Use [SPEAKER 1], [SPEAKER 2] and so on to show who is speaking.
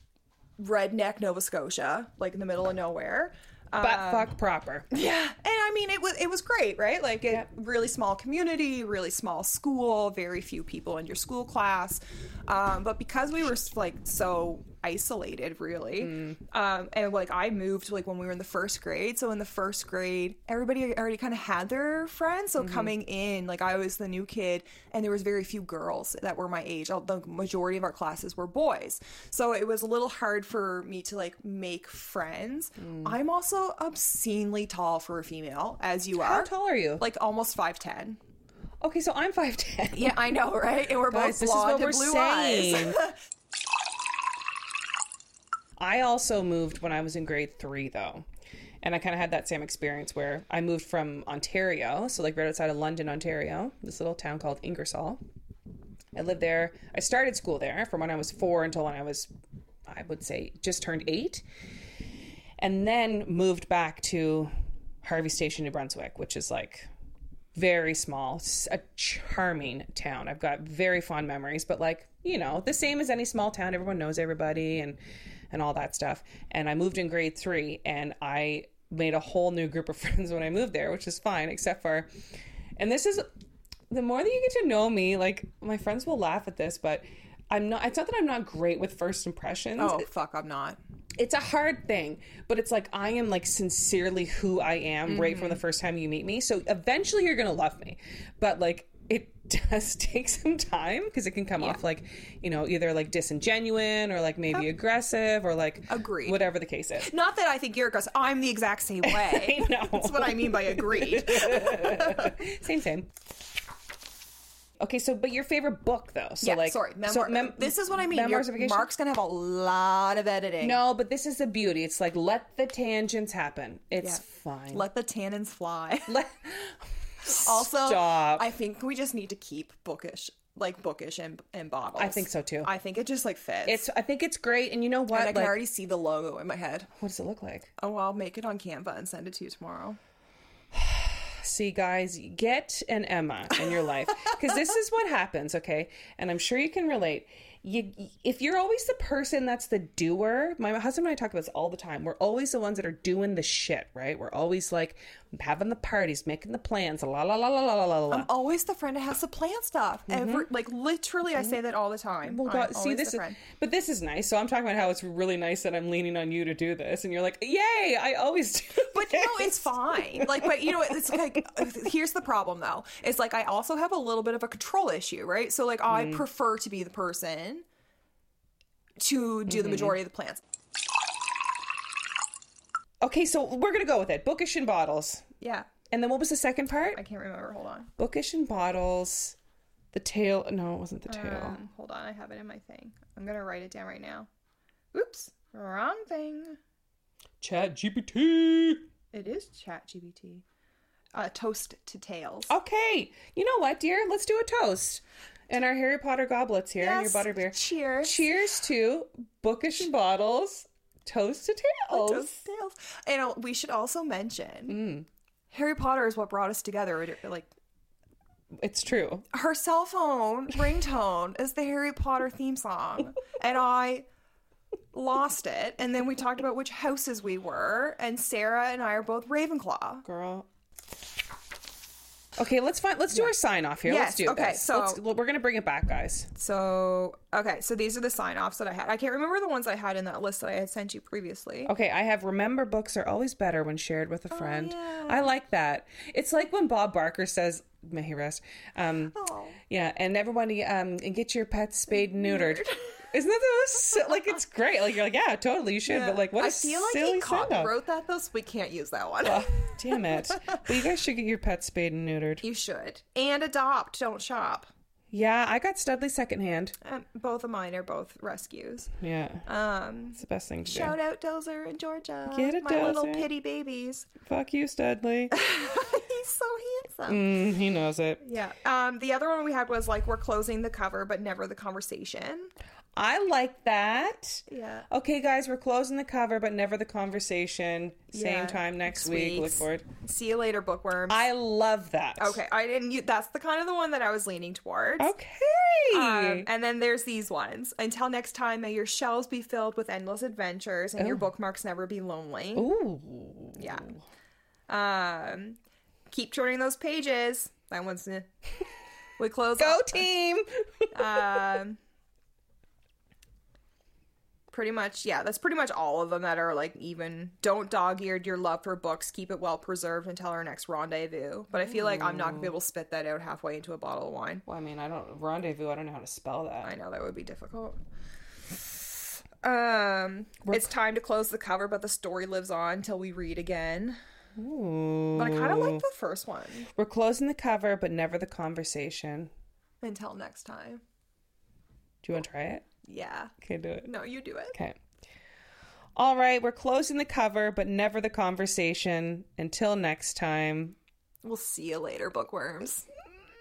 [SPEAKER 1] redneck Nova Scotia, like in the middle of nowhere. Uh,
[SPEAKER 2] But fuck proper.
[SPEAKER 1] yeah, and I mean it was it was great, right? Like a really small community, really small school, very few people in your school class. Um, but because we were like so isolated, really, um, and like I moved like when we were in the first grade. So in the first grade, everybody already kind of had their friends. So coming in, like I was the new kid, and there was very few girls that were my age. All- The majority of our classes were boys, so it was a little hard for me to like make friends. I'm also obscenely tall for a female, as you
[SPEAKER 2] How
[SPEAKER 1] are,
[SPEAKER 2] tall are you?
[SPEAKER 1] like almost five ten.
[SPEAKER 2] Okay, so I'm 5'10.
[SPEAKER 1] Yeah, I know, right? And we're
[SPEAKER 2] Guys,
[SPEAKER 1] both
[SPEAKER 2] this is what
[SPEAKER 1] blonde
[SPEAKER 2] we're
[SPEAKER 1] and blue eyes.
[SPEAKER 2] saying. I also moved when I was in grade three, though. And I kind of had that same experience where I moved from Ontario, so like right outside of London, Ontario, this little town called Ingersoll. I lived there. I started school there from when I was four until when I was, I would say, just turned eight. And then moved back to Harvey Station, New Brunswick, which is like very small, s- a charming town. I've got very fond memories, but like, you know, the same as any small town, everyone knows everybody and and all that stuff. And I moved in grade 3 and I made a whole new group of friends when I moved there, which is fine except for and this is the more that you get to know me, like my friends will laugh at this, but I'm not it's not that I'm not great with first impressions
[SPEAKER 1] Oh fuck, I'm not.
[SPEAKER 2] it's a hard thing, but it's like I am like sincerely who I am right
[SPEAKER 1] Mm-hmm.
[SPEAKER 2] from the first time you meet me. So eventually you're gonna love me, but like it does take some time because it can come off like you know either like disingenuous or like maybe aggressive or like
[SPEAKER 1] Agreed.
[SPEAKER 2] whatever the case is.
[SPEAKER 1] Not that I think you're aggressive. I'm the exact same way.
[SPEAKER 2] I know.
[SPEAKER 1] That's what I mean by agreed.
[SPEAKER 2] Same, same. Okay, so but your favorite book though, so
[SPEAKER 1] yeah,
[SPEAKER 2] like
[SPEAKER 1] sorry. Memoir-
[SPEAKER 2] so mem-
[SPEAKER 1] this is what I mean. Your-
[SPEAKER 2] memoirs of vacation?
[SPEAKER 1] Mark's gonna have a lot of editing.
[SPEAKER 2] No, but this is the beauty. It's like let the tangents happen. It's fine.
[SPEAKER 1] Let the tannins fly.
[SPEAKER 2] Let-
[SPEAKER 1] also,
[SPEAKER 2] Stop.
[SPEAKER 1] I think we just need to keep bookish, like bookish and, and bottles.
[SPEAKER 2] I think so, too.
[SPEAKER 1] I think it just like fits.
[SPEAKER 2] It's. I think it's great, and you know what?
[SPEAKER 1] and I can
[SPEAKER 2] Like,
[SPEAKER 1] already see the logo in my head.
[SPEAKER 2] what does it look like?
[SPEAKER 1] Oh, I'll make it on Canva and send it to you tomorrow.
[SPEAKER 2] See, guys, get an Emma in your life because this is what happens. Okay, and I'm sure you can relate. You, if you're always the person that's the doer, my husband and I talk about this all the time. We're always the ones that are doing the shit, right? We're always like having the parties, making the plans, la la la la la la la. la.
[SPEAKER 1] Always the friend that has to plan stuff.
[SPEAKER 2] Mm-hmm.
[SPEAKER 1] Every, like literally, I say that all the time.
[SPEAKER 2] Well,
[SPEAKER 1] I'm
[SPEAKER 2] Mm-hmm. Oh God, see
[SPEAKER 1] always
[SPEAKER 2] this
[SPEAKER 1] the
[SPEAKER 2] is,
[SPEAKER 1] friend.
[SPEAKER 2] but this is nice. So I'm talking about how it's really nice that I'm leaning on you to do this, and you're like, "Yay! I always do."
[SPEAKER 1] But no, it's fine. Like, but you know, it's like here's the problem though. It's like I also have a little bit of a control issue, right? So like I prefer to be the person to do the majority of the plans.
[SPEAKER 2] okay, so we're gonna go with it. Bookish and bottles,
[SPEAKER 1] Yeah,
[SPEAKER 2] and then what was the second part?
[SPEAKER 1] I can't remember. Hold on.
[SPEAKER 2] bookish and bottles the tail no it wasn't the tail
[SPEAKER 1] Um, hold on, I have it in my thing. I'm gonna write it down right now. Oops, wrong thing.
[SPEAKER 2] chat gpt
[SPEAKER 1] It is ChatGPT. Uh, toast to tails.
[SPEAKER 2] okay you know what dear let's do a toast and our harry potter goblets here
[SPEAKER 1] Yes,
[SPEAKER 2] and your butterbeer
[SPEAKER 1] Cheers.
[SPEAKER 2] cheers to bookish and bottles toast to tails
[SPEAKER 1] Toast to tails. And uh, we should also mention Harry Potter is what brought us together. Like
[SPEAKER 2] it's true
[SPEAKER 1] her cell phone ringtone is the Harry Potter theme song, and I lost it. And then we talked about which houses we were, and Sarah and I are both Ravenclaw.
[SPEAKER 2] girl okay let's find let's do our sign off here let's
[SPEAKER 1] Yes,
[SPEAKER 2] do
[SPEAKER 1] okay,
[SPEAKER 2] this.
[SPEAKER 1] so-
[SPEAKER 2] Let's- we're gonna bring it back guys
[SPEAKER 1] So okay, so these are the sign offs that I had. I can't remember the ones I had in that list that I had sent you previously.
[SPEAKER 2] Okay, I have remember books are always better when shared with a friend.
[SPEAKER 1] Oh, yeah.
[SPEAKER 2] I like that. It's like when Bob Barker says, may he rest. Um,
[SPEAKER 1] Oh.
[SPEAKER 2] Yeah, and everybody um, and get your pets spayed and neutered. Isn't that the most, si- like, it's great. Like, you're like, yeah, totally, you should. But, like, what a
[SPEAKER 1] I feel like
[SPEAKER 2] silly
[SPEAKER 1] he caught,
[SPEAKER 2] send-off.
[SPEAKER 1] wrote that though, so we can't use that one.
[SPEAKER 2] Damn it. But you guys should get your pets spayed and neutered.
[SPEAKER 1] you should and adopt, don't shop.
[SPEAKER 2] Yeah, I got Studley secondhand.
[SPEAKER 1] Um, both of mine are both rescues.
[SPEAKER 2] Yeah,
[SPEAKER 1] Um,
[SPEAKER 2] it's the best thing to
[SPEAKER 1] shout out Dozer and Georgia,
[SPEAKER 2] Get it,
[SPEAKER 1] my little
[SPEAKER 2] Dozer.
[SPEAKER 1] pity babies.
[SPEAKER 2] do. Fuck you, Studley.
[SPEAKER 1] He's so handsome.
[SPEAKER 2] Mm, he knows it.
[SPEAKER 1] Yeah. Um, the other one we had was like we're closing the cover, but never the conversation.
[SPEAKER 2] I like that.
[SPEAKER 1] Yeah.
[SPEAKER 2] Okay, guys, we're closing the cover, but never the conversation.
[SPEAKER 1] Yeah.
[SPEAKER 2] Same time next
[SPEAKER 1] Next
[SPEAKER 2] week. Look
[SPEAKER 1] week's.
[SPEAKER 2] forward.
[SPEAKER 1] See you later, bookworm.
[SPEAKER 2] I love that.
[SPEAKER 1] okay, I didn't. You, that's the kind of the one that I was leaning towards.
[SPEAKER 2] Okay.
[SPEAKER 1] Um, and then there's these ones. Until next time, may your shelves be filled with endless adventures and your bookmarks never be lonely.
[SPEAKER 2] Oh. Ooh.
[SPEAKER 1] Yeah. Um, keep turning those pages. That one's. eh. We close.
[SPEAKER 2] Go team.
[SPEAKER 1] Um, pretty much, yeah. That's pretty much all of them that are like even. Don't dog-eared your love for books. Keep it well preserved until our next rendezvous. But I feel like I'm not gonna be able to spit that out halfway into a bottle of wine.
[SPEAKER 2] Well, I mean, I don't rendezvous. I don't know how to spell that.
[SPEAKER 1] I know that would be difficult. Um, it's time to close the cover, but the story lives on till we read again.
[SPEAKER 2] Ooh.
[SPEAKER 1] But I kind of like the first one.
[SPEAKER 2] We're closing the cover, but never the conversation.
[SPEAKER 1] Until next time.
[SPEAKER 2] Do you want to try it?
[SPEAKER 1] Yeah.
[SPEAKER 2] Okay, do it.
[SPEAKER 1] No, you do it.
[SPEAKER 2] Okay. All right, we're closing the cover, but never the conversation. Until next time.
[SPEAKER 1] We'll see you later, bookworms.